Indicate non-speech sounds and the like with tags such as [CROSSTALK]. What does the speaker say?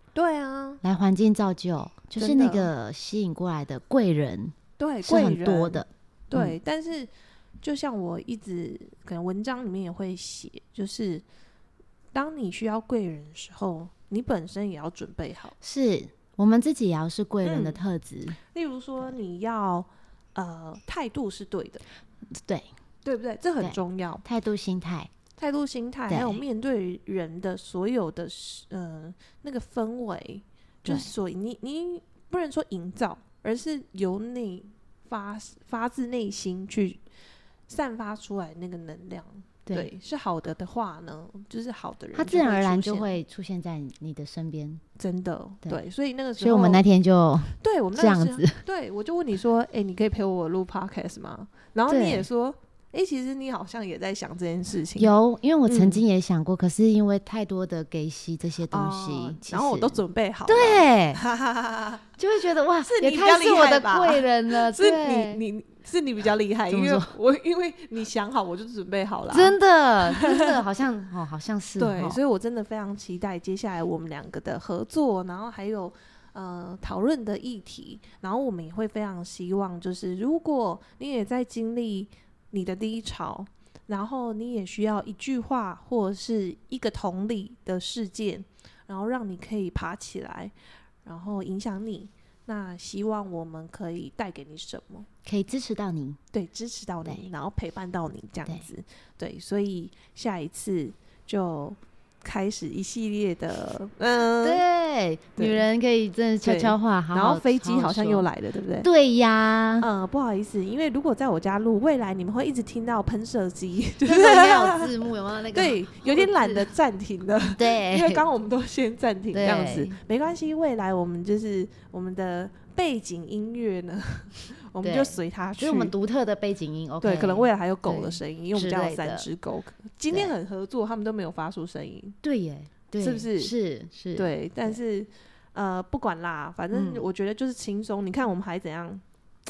对啊，来环境造就，就是真的那个吸引过来的贵人对，是贵很多人的，嗯对，但是就像我一直可能文章里面也会写，就是当你需要贵人的时候，你本身也要准备好。是我们自己也要是贵人的嗯特质，例如说，你要呃态度是对的，对，对不对？这很对重要。态度、心态，态度、心态，还有对面对人的所有的事呃那个氛围，就是所以你你不能说营造，而是由内发发自内心去散发出来那个能量。对，对，是好的的话呢，就是好的人，他自然而然就会会出现在你的身边，出现真的对对，所以那个时候，所以我们那天就对我们那这样时候子，对我就问你说，哎、你可以陪我录 podcast 吗？然后你对也说，哎、其实你好像也在想这件事情，有，因为我嗯曾经也想过，可是因为太多的给息这些东西，哦其然后我实都准备好，，对，哈哈哈哈哈，就会觉得哇，是也你比较太厉是我害的吧贵人 [LAUGHS] 了，是对你你是你比较厉害，怎因么为说我因为你想好，我就准备好了，啊真的，真的好像哦，好像是对，哦所以我真的非常期待接下来我们两个的合作，然后还有呃讨论的议题，然后我们也会非常希望，就是如果你也在经历你的低潮，然后你也需要一句话或者是一个同理的事件，然后让你可以爬起来，然后影响你。那希望我们可以带给你什么？可以支持到你。对，支持到你对，然后陪伴到你这样对子，对，所以下一次就开始一系列的，嗯，对，对女人可以真的悄对悄话，好然后好飞机好像又来。来了，对不对？对呀，嗯，不好意思，因为如果在我家录，未来你们会一直听到喷射机，就真是的 [LAUGHS] 没有字幕，有没有那个？对，有点懒得暂停 [LAUGHS] 了。对，因为刚刚我们都先暂停这样子哎对，没关系，未来我们就是我们的背景音乐呢， [LAUGHS] 我们对就随它就去是我。们独特的背景音，OK。对，可能未来还有狗的对声音，因为我们之家有类的三只狗。今天对很合作，他们都没有发出声音。对耶，对是不是是是，，对，但是呃，不管啦，反正嗯我觉得就是轻松。你看我们还怎样，